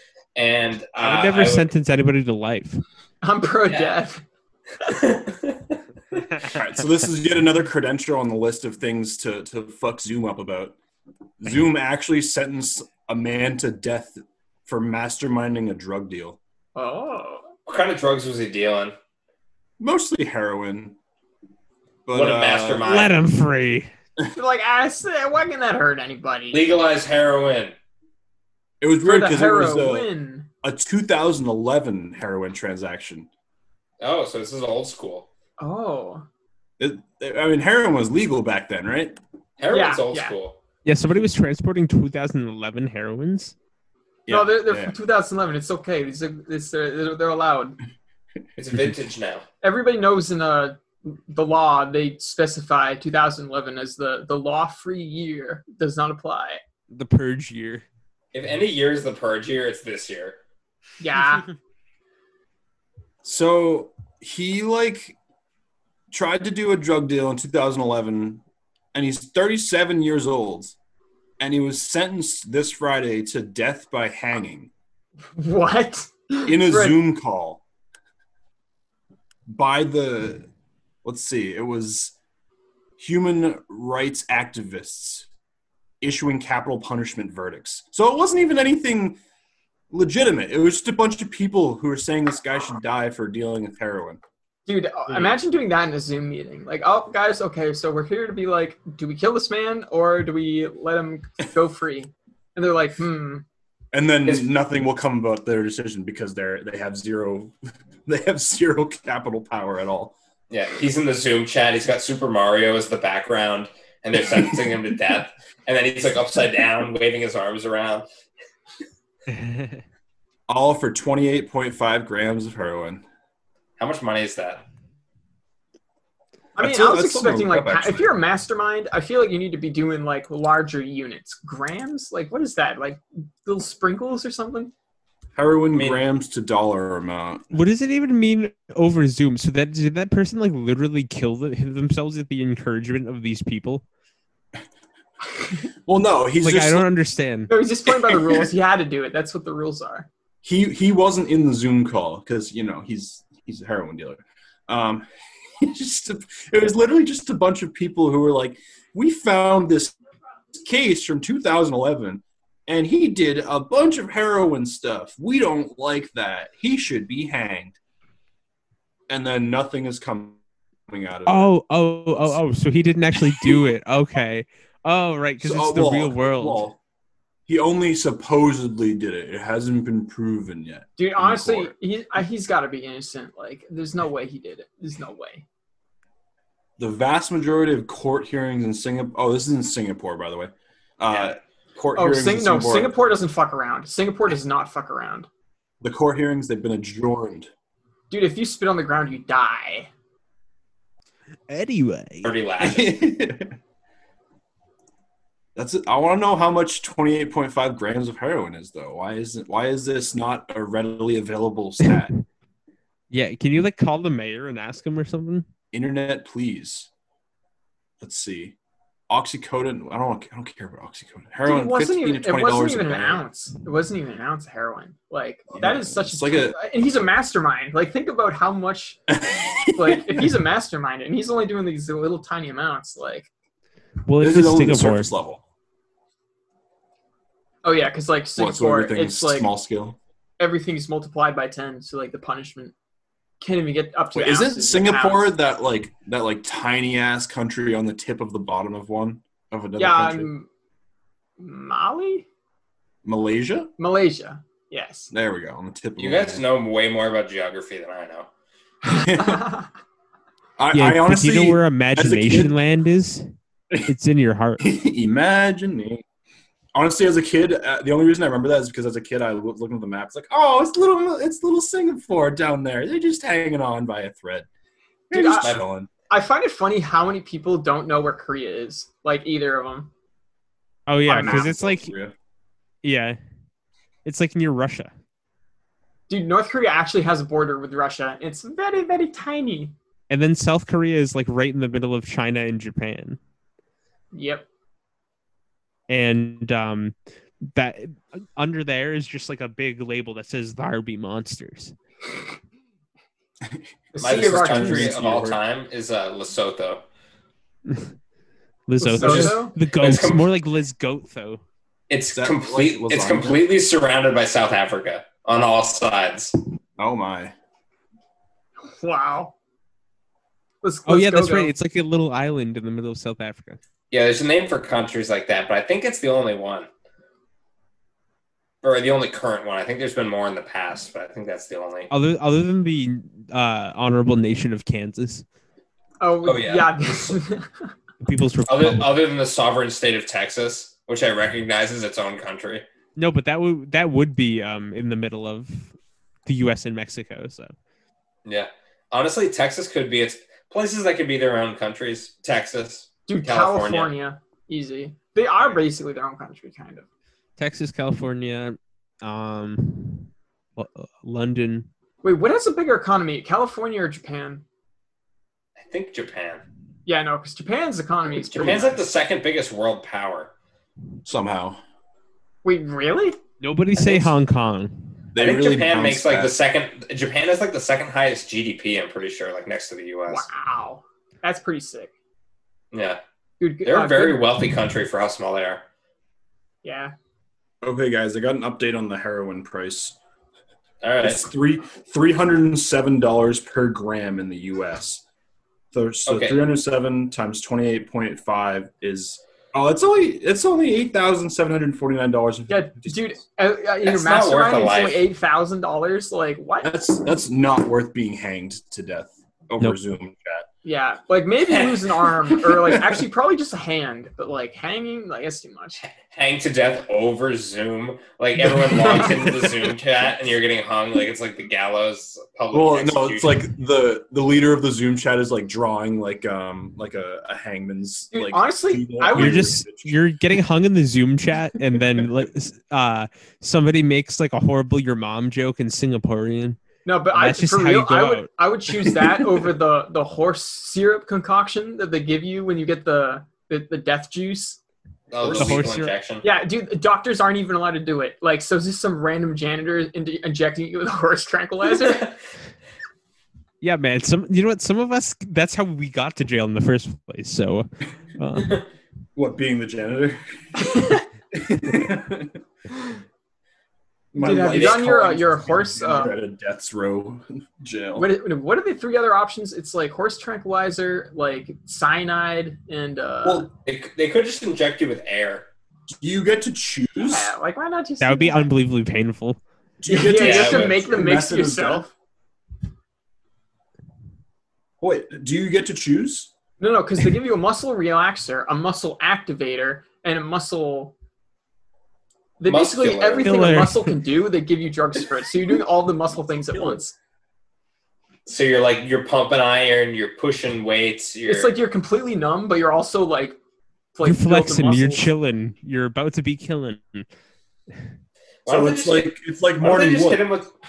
and uh, I would never I would- sentence anybody to life. I'm pro Yeah. death. All right, so this is yet another credential on the list of things to to fuck Zoom up about. Zoom actually sentenced a man to death for masterminding a drug deal, Oh. what kind of drugs was he dealing? mostly heroin. But, what a uh, mastermind! Let him free. They're like, I said, why can that hurt anybody? Legalize heroin. It was for weird the because it was uh, a, heroin. a 2011 heroin transaction. Oh, so this is old school. Oh. It, I mean, heroin was legal back then, right? Heroin's Yeah, old yeah. school. Yeah, somebody was transporting 2011 heroines. no, they're, they're yeah. from 2011. It's okay. These are, this, are- they're, they're allowed. It's vintage now. everybody knows in uh, the law they specify 2011 as the the law free year does not apply The purge year. If any year is the purge year, it's this year. yeah So he like tried to do a drug deal in 2011, and he's 37 years old, and he was sentenced this Friday to death by hanging what in a Fred, Zoom call by the let's see, it was human rights activists issuing capital punishment verdicts. So it wasn't even anything legitimate. It was just a bunch of people who were saying this guy should die for dealing with heroin. dude uh, imagine doing that in a zoom meeting like oh guys okay so we're here to be like do we kill this man or do we let him go free and they're like hmm and then It's- nothing will come about their decision because they're they have zero they have zero capital power at all Yeah, he's in the Zoom chat. He's got Super Mario as the background, and they're sentencing him to death. And then he's like upside down, waving his arms around. all for 28.5 grams of heroin How much money is that? I mean, That's a- I was that's a expecting little like rough, if actually. you're a mastermind, I feel like you need to be doing like larger units, grams. Like what is that? Like little sprinkles or something? heroin I mean- grams to dollar amount What does it even mean over Zoom? So that did that person like literally kill the, themselves at the encouragement of these people? well no he's like I just don't understand. No, he's just playing by the rules. He had to do it. That's what the rules are. he he wasn't in the zoom call because you know he's he's a heroin dealer um he's just a- it was literally just a bunch of people who were like we found this case from 2011 and he did a bunch of heroin stuff we don't like that he should be hanged and then nothing is coming out of it Oh, oh, oh, oh. So he didn't actually do it. Okay. Oh, right, because So- uh, it's the well, real world. well, he only supposedly did it it hasn't been proven yet Dude, honestly, court. he I- he's got to be innocent. Like there's no way he did it. There's no way. the vast majority of court hearings in Singapore. Oh, this is in Singapore, by the way. Uh, court Oh, hearings. Sing- in no, Singapore, Singapore doesn't fuck around. Singapore does not fuck around. The court hearings they've been adjourned. Dude, if you spit on the ground, you die. Anyway, Dirty lashes. That's it. I want to know how much 28.5 grams of heroin is though. Why isn't why is this not a readily available stat? yeah. Can you like call the mayor and ask him or something? Internet, please. Let's see. Oxycodone. I don't. I don't care about oxycodone. Dude, Heroin. it wasn't 15 even, to it twenty wasn't dollars even a an pound. ounce. It wasn't even an ounce of heroin. Like that Yeah, is such it's a, like a- and he's a mastermind. Like think about how much like if he's a mastermind and he's only doing these little tiny amounts, like Well, this it's is only the just Singapore. surface level. oh yeah, because like What, so Singapore, everything's it's like small scale. everything's multiplied by ten, so like the punishment can't even get up to. Wait, isn't ounces, Singapore pounds. that like that like tiny ass country on the tip of the bottom of one of another Yeah, country? um, Mali, Malaysia. Malaysia. Yes. There we go. On the tip. Of You Malaysia. guys know way more about geography than I know. I, Yeah, I honestly do you know where kid- Imagination Land is? It's in your heart. imagine me. Honestly, as a kid, uh, the only reason I remember that is because as a kid, I was looking at the maps like, oh, it's little, it's little Singapore down there. They're just hanging on by a thread. They're Dude, just I- chilling. I find it funny how many people don't know where Korea is. Like either of them. Oh yeah, On because maps. it's like Yeah. yeah, it's like near Russia. Dude, North Korea actually has a border with Russia. It's very, very tiny. And then South Korea is like right in the middle of China and Japan. Yep. And um that under there is just like a big label that says Tharby Monsters. The My Sea of favorite Arctic country is- of all time is uh, Lesotho. Lizzo. Lesotho? Just- The goats. com- more like Liz Goat though. It's that complete. like it's lasagna? completely surrounded by South Africa on all sides. Oh my! Wow. Let's, Oh let's yeah, go, that's go. right. It's like a little island in the middle of South Africa. Yeah, there's a name for countries like that, but I think it's the only one, or the only current one. I think there's been more in the past, but I think that's the only. Other other than the uh honorable nation of Kansas. Oh, Oh, yeah. yeah. the People's Republic. Other, other than the sovereign state of Texas, which I recognize as its own country. No, but that would that would be um in the middle of the US and Mexico, so Yeah, honestly, Texas could be its places that could be their own countries. Texas, Dude, California. California. Easy. They are basically their own country, kind of. Texas, California, um, L- London. Wait, what has a bigger economy, California or Japan? I think Japan. Yeah, no, because Japan's economy is pretty Japan's like the nice. second biggest world power. Somehow Wait, really? Nobody say Hong Kong. they I think really Japan bounced makes like the back. second. Japan is like the second highest GDP. I'm pretty sure, like next to the U.S. Wow. That's pretty sick. Yeah, Dude, they're uh, a very good- wealthy country for how small they are. Yeah. Okay, guys, I got an update on the heroin price. All right. It's three three hundred and seven dollars per gram in the U.S. So, so Okay. three hundred seven times twenty eight point five is oh, it's only it's only eight thousand seven hundred forty nine dollars. Yeah, dude, uh, uh, your That's not worth mastermind a is only life. eight thousand dollars. Like what? that's that's not worth being hanged to death over Nope. Zoom chat. Yeah, like maybe lose an arm or like actually probably just a hand, but like hanging, like that's too much. hang to death over Zoom. Like everyone logs into the Zoom chat and you're getting hung. Like it's like the gallows public. Well, no, it's execution. like the the leader of the Zoom chat is like drawing like um like a, a hangman's Dude, like honestly, doodle I on would- You're your just image. you're getting hung in the Zoom chat, and then like s- uh, somebody makes like a horrible your mom joke in Singaporean. No, but And I that's just for how you real, go I would out. I would choose that over the the horse syrup concoction that they give you when you get the the, the death juice. oh, the the lethal horse syrup. injection. Yeah, dude, doctors aren't even allowed to do it. Like, so is this some random janitor in- injecting you with a horse tranquilizer? Yeah, man. Some you know what? Some of us that's how we got to jail in the first place. So uh, what being the janitor. My Dude, have you life's done your, uh, calling your to be a horse, uh, janitor at a death's row jail. what i- what are the three other options? It's like horse tranquilizer, like cyanide, and uh, Well, they, c- they could just inject you with air. Do you get to choose? yeah, like why not just that would be unbelievable. unbelievably painful. Do you Yeah, get you have choose to make the your mix method of yourself. death? Wait, do you get to choose? No, no, because they give you a muscle relaxer, a muscle activator, and a muscle They basically Muscular. everything Killer. a muscle can do, they give you drugs for it. So you're doing all the muscle things at once. So you're like you're pumping iron, you're pushing weights. You're, It's like you're completely numb, but you're also like, you're built the flexing. You're muscles. chilling. You're about to be killing. Why don't So they it's just- like it's why like don't they Morning just Wood. hit him with?